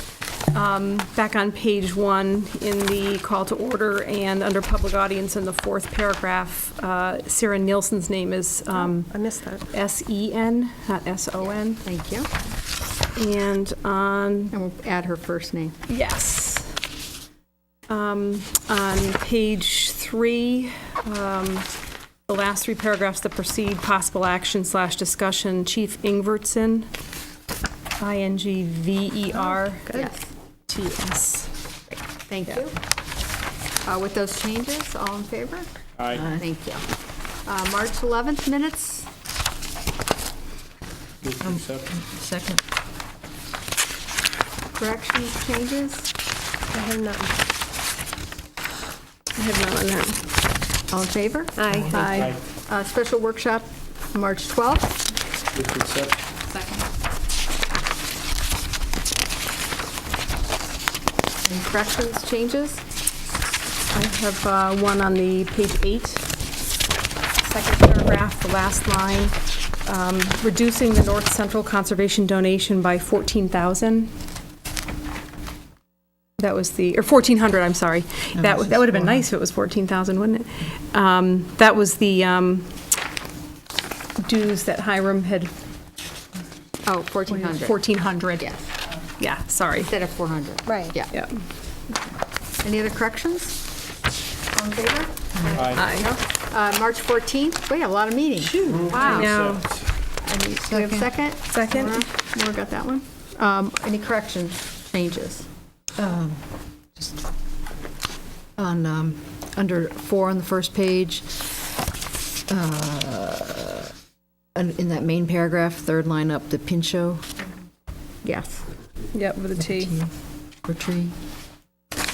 Um, Back on page one, in the call to order and under public audience in the fourth paragraph, uh, Sarah Nielsen's name is um, I missed that. S-E-N, not S-O-N. Thank you. And on, And we'll add her first name. yes. Um, On page three, um, the last three paragraphs that precede possible action slash discussion, Chief Ingvertson, E I-N-G-V-E-R-T-S. Yes, thank you. Uh, With those changes, all in favor? Aye. Thank you. Uh, March 11th minutes, Move to accept. Second. corrections, changes, I have none. I have none on that. all in favor? Aye. Aye. Uh, Special workshop, March 12th. Move to accept. And corrections, changes, I have uh, one on the page eight, second paragraph, the last line, um, reducing the North Central Conservation donation by 14,000. That was the, or 1,400, I'm sorry. That this would, that would have is been nice if it was 14,000, wouldn't it? Um, That was the um, dues that Hiram had, oh, 1,400, 1,400. yes, Yeah, sorry. instead of 400. Right. Yeah. Yep. Any other corrections? All in favor? Aye. Uh, March 14th, we have a lot of meetings. Wow. Now, I mean, Do we have a second? Second. Laura? Laura got that one. Um, Any corrections, changes? Um, just On, um, under four on the first page, uh, and in that main paragraph, third line up, the pincho Yes. yep, with a T, for tree.